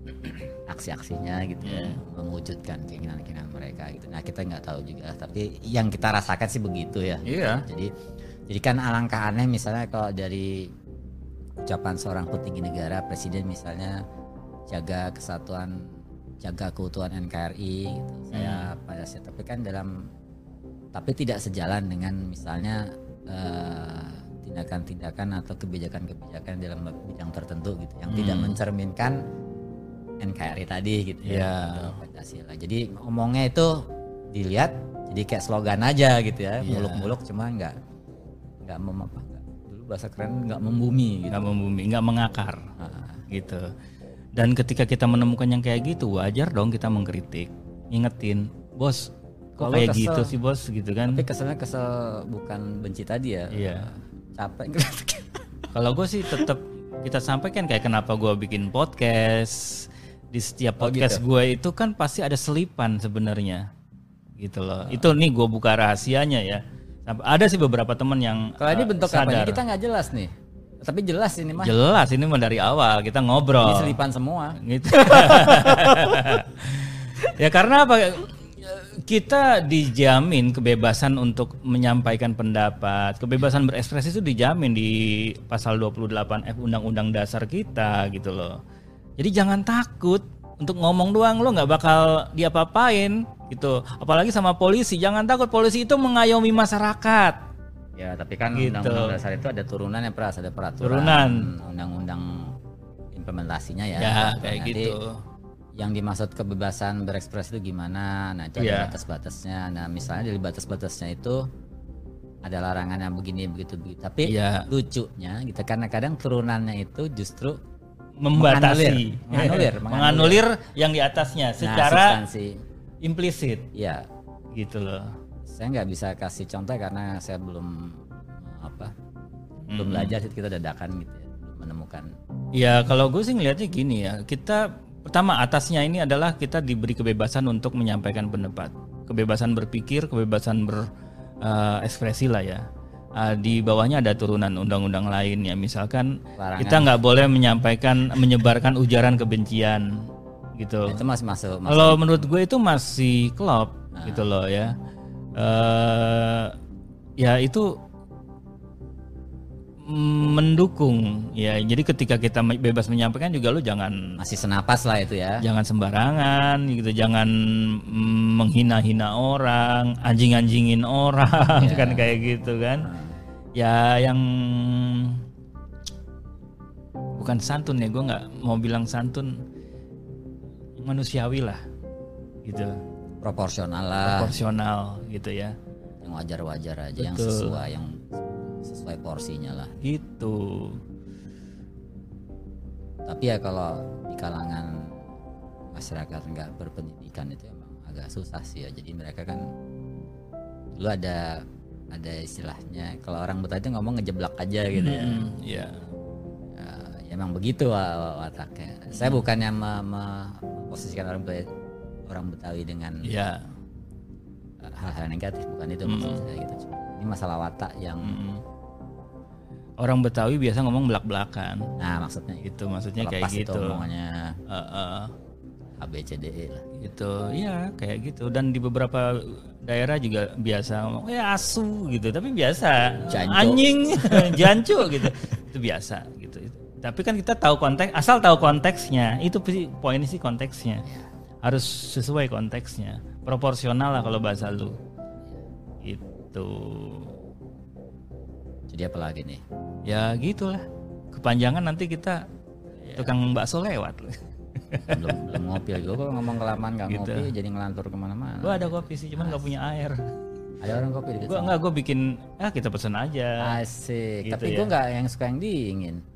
aksi-aksinya gitu ya mewujudkan keinginan-keinginan mereka gitu nah kita nggak tahu juga tapi yang kita rasakan sih begitu ya Iya. jadi jadi kan alangkah aneh misalnya kalau dari ucapan seorang petinggi negara, presiden misalnya jaga kesatuan, jaga keutuhan NKRI gitu. Saya pada saat tapi kan dalam tapi tidak sejalan dengan misalnya eh, tindakan-tindakan atau kebijakan-kebijakan dalam bidang tertentu gitu yang tidak mencerminkan NKRI tadi gitu ya atau Pancasila. Jadi ngomongnya itu dilihat jadi kayak slogan aja gitu ya, Iya. muluk-muluk cuma nggak nggak mem apa nggak dulu bahasa keren nggak membumi gitu. nggak membumi, nggak mengakar, Ah, gitu. Dan ketika kita menemukan yang kayak gitu, wajar dong kita mengkritik, ngingetin, bos, kok kayak kesel- gitu sih bos, gitu kan? tapi keselnya kesel bukan benci tadi ya. Iya. Capek Kalau gue sih tetap kita sampaikan kayak kenapa gue bikin podcast di setiap Oh, podcast gitu. gue itu kan pasti ada selipan sebenarnya, gitu loh. Itu nih gue buka rahasianya ya. Ada sih beberapa teman yang Kalau ini eh, bentuk sadar. apanya kita nggak jelas nih. Tapi jelas ini mah. Jelas ini mah dari awal kita ngobrol. Ini selipan semua. gitu. ya karena apa? Kita dijamin kebebasan untuk menyampaikan pendapat, kebebasan berekspresi itu dijamin di pasal 28 F Undang-Undang Dasar kita gitu loh. Jadi jangan takut untuk ngomong doang lo nggak bakal diapa-apain gitu. Apalagi sama polisi, jangan takut polisi itu mengayomi masyarakat. Ya, tapi kan Gitu. undang-undang dasar itu ada turunan ya, Pras, ada peraturan. Turunan. Undang-undang implementasinya ya. Ya, kayak Nanti gitu. Yang dimaksud kebebasan berekspresi itu gimana? Nah, itu ada batas-batasnya. Nah, misalnya dari batas-batasnya itu ada larangan yang begini begitu begitu. Tapi Iya. lucunya gitu karena kadang turunannya itu justru membatasi, Menganulir, menganulir, menganulir yang di atasnya nah, secara substansi. implisit Ya, gitu loh. Saya nggak bisa kasih contoh karena saya belum apa belum belajar kita dadakan gitu ya belum menemukan Ya kalau gue sih ngelihatnya gini ya, kita pertama atasnya ini adalah kita diberi kebebasan untuk menyampaikan pendapat, kebebasan berpikir, kebebasan berekspresi lah ya. Ah, di bawahnya ada turunan undang-undang lain ya, misalkan Larangan. kita nggak boleh menyampaikan, menyebarkan ujaran kebencian gitu. itu masih masuk masuk Kalau menurut gue itu masih klop gitu loh ya. Eh ya itu mendukung ya. Jadi ketika kita bebas menyampaikan juga lu jangan masih senapas lah itu ya jangan sembarangan gitu, jangan menghina-hina orang, anjing-anjingin orang Ya. kan kayak gitu kan. Ya yang bukan santun ya, gue nggak mau bilang santun, manusiawi lah gitu, proporsional lah proporsional gitu ya. yang wajar-wajar aja yang Betul. sesuai yang sesuai porsinya lah Gitu. tapi ya kalau di kalangan masyarakat nggak berpendidikan itu emang agak susah sih ya jadi mereka kan dulu ada ada istilahnya kalau orang Betawi itu ngomong ngejeblak aja gitu ya Hmm, ya. Ya, ya emang begitu wa- wa- wataknya. Saya bukannya me- me- memposisikan orang Betawi, orang Betawi dengan Ya. uh, hal-hal negatif, bukan itu maksud saya gitu. Ini masalah watak yang, Mm. Orang Betawi biasa ngomong belak-belakan. nah maksudnya itu. Gitu maksudnya kayak gitu. omongannya Heeh. A B C D E lah. gitu. Iya, kayak gitu. Dan di beberapa daerah juga biasa ngomong ya asu gitu, tapi biasa. Janco. Anjing, jancu gitu. Itu biasa gitu. Tapi kan kita tahu konteks, asal tahu konteksnya. Itu poinnya sih konteksnya. Harus sesuai konteksnya. Proporsional lah kalau bahasa lu. Itu. Jadi apa lagi nih? Ya gitulah. Kepanjangan nanti kita tukang bakso lewat. belum belum ngopi lagi. Kalau ngomong kelamaan nggak Gitu. ngopi jadi ngelantur ke mana-mana. Gua ada kopi sih, cuman nggak punya air. Ada orang kopi di Gua enggak, gua bikin ah kita pesen aja. Asik. Gitu Tapi ya. gua nggak yang suka yang dingin.